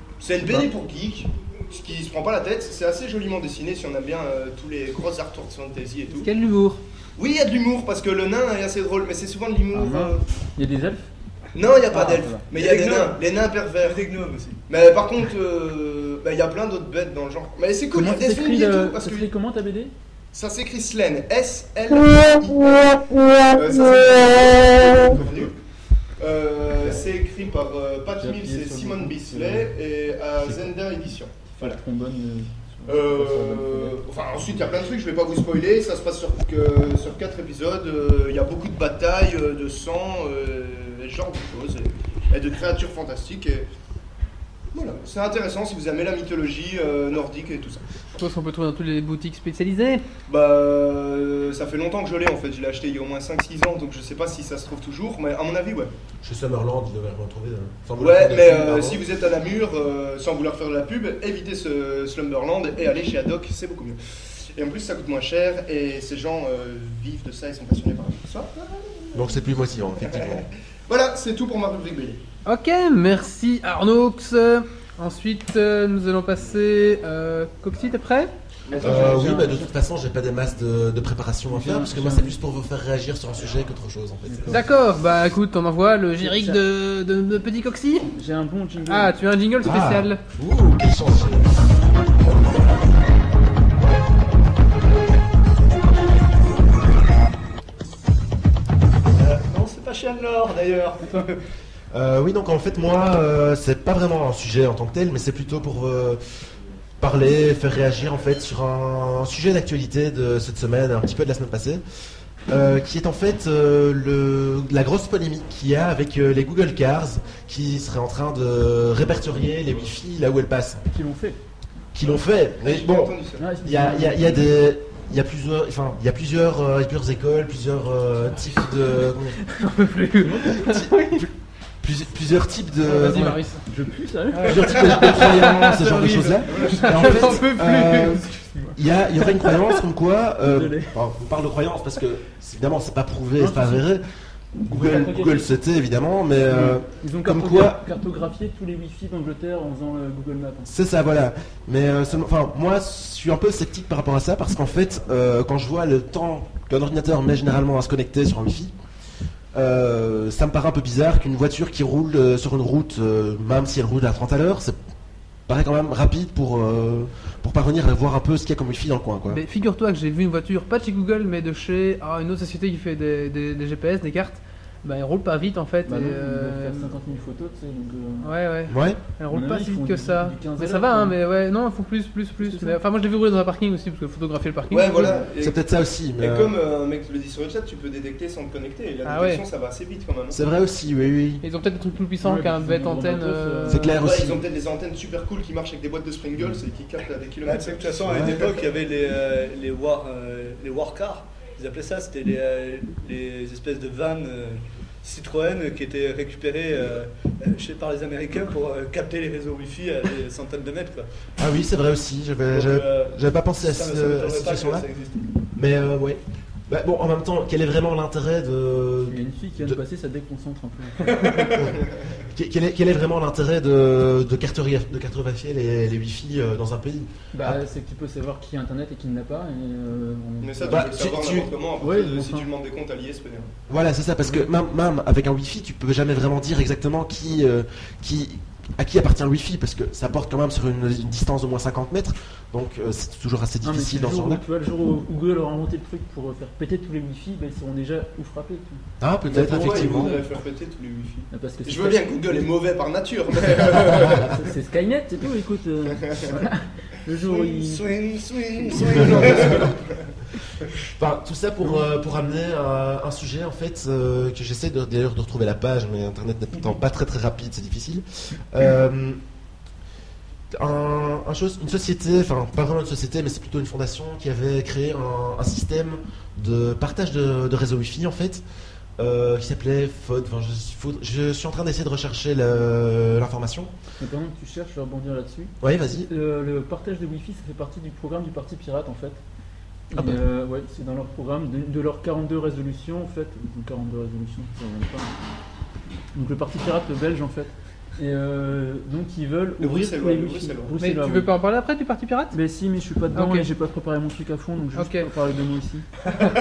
c'est une BD pour geek, ce qui se prend pas la tête, c'est assez joliment dessiné si on aime bien euh, tous les grosses artworks fantasy et tout. Quel humour. Oui il y a de l'humour parce que le nain est assez drôle, mais c'est souvent de l'humour... Ah, mince. euh, Il y a des elfes Non, il n'y a pas Ah, d'elfes, voilà. mais il y a des gnomes. nains, les nains pervers. Et des gnomes aussi. Mais par contre, euh, bah, il y a plein d'autres bêtes dans le genre. Mais c'est cool, il y Comment a ça des s'écrit films et le- tout, parce ça que s'écrit comment ta BD ça s'écrit Slen, S-L-I. Euh, ça, c'est- Convenu. Euh, c'est écrit par euh, Pat J'ai Mills appuyé et sur le Simon bouton. Bisley et à Zenda Edition. Voilà. Trombone. euh, Euh, enfin, ensuite, il y a plein de trucs, je vais pas vous spoiler. Ça se passe sur, que- sur 4 épisodes. euh, Il y a beaucoup de batailles, euh, de sang, euh, et ce genre de choses, et, et de créatures fantastiques. Et... Voilà, c'est intéressant si vous aimez la mythologie euh, nordique et tout ça. Je pense qu'on peut trouver dans toutes les boutiques spécialisées. Bah, euh, ça fait longtemps que je l'ai en fait. Je l'ai acheté il y a au moins 5-6 ans, donc je sais pas si ça se trouve toujours, mais à mon avis, ouais. Chez Summerland, il devait le retrouver. hein. Sans me Ouais, le mais faire, euh, pardon. si vous êtes à Namur, euh, sans vouloir faire de la pub, évitez ce Slumberland et allez chez Adoc, c'est beaucoup mieux. Et en plus, ça coûte moins cher et ces gens euh, vivent de ça et sont passionnés par ça. Donc c'est plus motivant, effectivement. Voilà, c'est tout pour ma rubrique BD. Ok, merci Arnoux. Ensuite, euh, nous allons passer. Euh, Coxy, t'es prêt Euh, oui, bah, de toute façon, j'ai pas des masses de, de préparation à faire, parce que moi, c'est plus pour vous faire réagir sur un sujet qu'autre chose, en fait. D'accord, bah écoute, on envoie le générique de, de, de Petit Coxy. J'ai un bon jingle. Ah, tu as un jingle spécial. Ouh, quelle chance j'ai. Euh, non, c'est pas Chien Lord d'ailleurs. Euh, oui, donc en fait, moi, euh, c'est pas vraiment un sujet en tant que tel, mais c'est plutôt pour euh, parler, faire réagir en fait sur un sujet d'actualité de cette semaine, un petit peu de la semaine passée, euh, qui est en fait euh, le, la grosse polémique qu'il y a avec euh, les Google Cars qui seraient en train de répertorier les Wi-Fi là où elles passent. Qui l'ont fait Qui l'ont fait, mais J'ai bon, entendu ça. Ah, il y a, il y a- il y a des. Il y a plusieurs, enfin, il y a plusieurs, euh, plusieurs écoles, plusieurs euh, types de, Ti- plus- plusieurs types de, Vas-y, Marius. Je pue, sérieux plusieurs types de, de croyances, ce genre de Horrible. choses-là. Et en J'en peux plus. fait, euh, il y, a- il y aurait une croyance comme quoi, euh, Désolé. enfin, on parle de croyance parce que c'est- évidemment c'est pas prouvé, Non, c'est pas si, si. avéré. Google, Ok. Mm. Google se tait évidemment, mais euh, Ils ont comme cartogra- quoi- cartographié tous les Wi-Fi d'Angleterre en faisant le Google Maps. c'est ça, voilà. Mais euh, seulement- enfin, moi, je suis un peu sceptique par rapport à ça parce qu'en fait, euh, quand je vois le temps qu'un ordinateur met généralement à se connecter sur un Wi-Fi, Euh, ça me paraît un peu bizarre qu'une voiture qui roule euh, sur une route, euh, même si elle roule à 30 à l'heure, ça paraît quand même rapide pour, euh, pour parvenir à voir un peu ce qu'il y a comme wifi dans le coin. Quoi. Mais figure-toi que j'ai vu une voiture, pas de chez Google, mais de chez ah, une autre société qui fait des, des- des GPS, des cartes. Bah, elle roule pas vite en fait. Bah et, non, euh, il va faire 50 000 photos, tu sais, donc. euh, Ouais, ouais. Ouais, Elle roule Mais pas ils si font vite que du- ça. du 15 Mais à ça va, hein, l'heure, mais ouais, non, il faut plus, plus, plus. C'est ça. Mais, enfin, moi je l'ai vu rouler dans un parking aussi, parce que photographier le parking. Ouais, voilà. Et, c'est peut-être ça aussi. Mais, et euh, comme euh, un mec le dit sur le chat, tu peux détecter sans te connecter. Et la Ah détection, ouais. ça va assez vite quand même. hein. C'est vrai aussi, oui, oui. Ils ont peut-être des trucs plus puissants Ouais, qu'un parce bête qu'ils ont des antenne. gros matos, euh, euh, C'est clair Ouais, aussi. ils ont peut-être des antennes super cool qui marchent avec des boîtes de Springle et qui captent à des Là, kilomètres. tu sais, de toute façon, à une époque, il y avait les, euh, les, war, euh, les war cars. Ils appelaient ça, c'était les, euh, les espèces de vannes euh, Citroën qui étaient récupérées euh, chez- par les Américains pour euh, capter les réseaux Wi-Fi à des centaines de mètres. Quoi. Ah oui, c'est vrai aussi. J'avais Donc, j'avais- euh, j'avais pas pensé à, ça, ce- ça m'étonnerait à cette pas que situation-là. ça existe. Mais euh, ouais. Bah, bon, en même temps, quel est vraiment l'intérêt Ah, de. Il y a une fille qui vient de passer, ça déconcentre un peu. que- Quel est, quel est vraiment l'intérêt de, de, cartographier, de cartographier les, les Wi-Fi euh, dans un pays Bah, c'est que tu peux savoir qui a internet et qui ne l'a pas. Et, euh, on- Mais ça, tu Bah, peux le tu- savoir tu- n'importe comment. à partir Ouais, de- Si enfin. tu demandes des comptes à l'ISP. hein. Voilà, c'est ça, parce que même, même avec un Wi-Fi, tu peux jamais vraiment dire exactement qui, euh, qui, à qui appartient le Wi-Fi, parce que ça porte quand même sur une, une distance d'au moins 50 mètres, donc euh, c'est toujours assez Non, mais difficile c'est hein. le dans ce jour où, genre-là. Tu vois, le jour où Google aura inventé le truc pour euh, faire péter tous les Wi-Fi, bah, ils seront déjà ou frappés. tu vois. Ah, peut-être, Mais pourquoi effectivement. Ils voudraient faire péter tous les wifi. Ah, Parce que c'est Je veux bien que Google est mauvais par nature. mais- c'est- C'est Skynet, c'est tout, écoute. euh, voilà. Le jour où ils. Swing, swing, swing. Enfin, tout ça pour, euh, pour amener un, un sujet en fait euh, que j'essaie de- d'ailleurs de retrouver la page, mais internet n'étant pas très très rapide, c'est difficile. Euh, un- un chose- une société, enfin pas vraiment une société, mais c'est plutôt une fondation qui avait créé un, un système de partage de, de réseau Wi-Fi en fait, euh, qui s'appelait FOD. Enfin, je, faut- je suis en train d'essayer de rechercher le- l'information. Mais pendant que tu cherches, je vais rebondir là-dessus. Oui, vas-y. Euh, le partage de Wi-Fi, ça fait partie du programme du Parti Pirate en fait. Ah Et, bah. euh, ouais, c'est dans leur programme, de, de leurs 42 résolutions en fait. ou 42 résolutions, ça va même pas. Donc le Parti Pirate, le belge en fait. Et euh, donc ils veulent Le ouvrir tous bruxellois, les le Wi-Fi. bruxellois. Mais Bruxellois, tu oui. veux pas en parler après du Parti Pirate Mais si, mais je suis pas dedans Ok. et j'ai pas préparé mon truc à fond, donc je vais Ok. juste parler de moi aussi.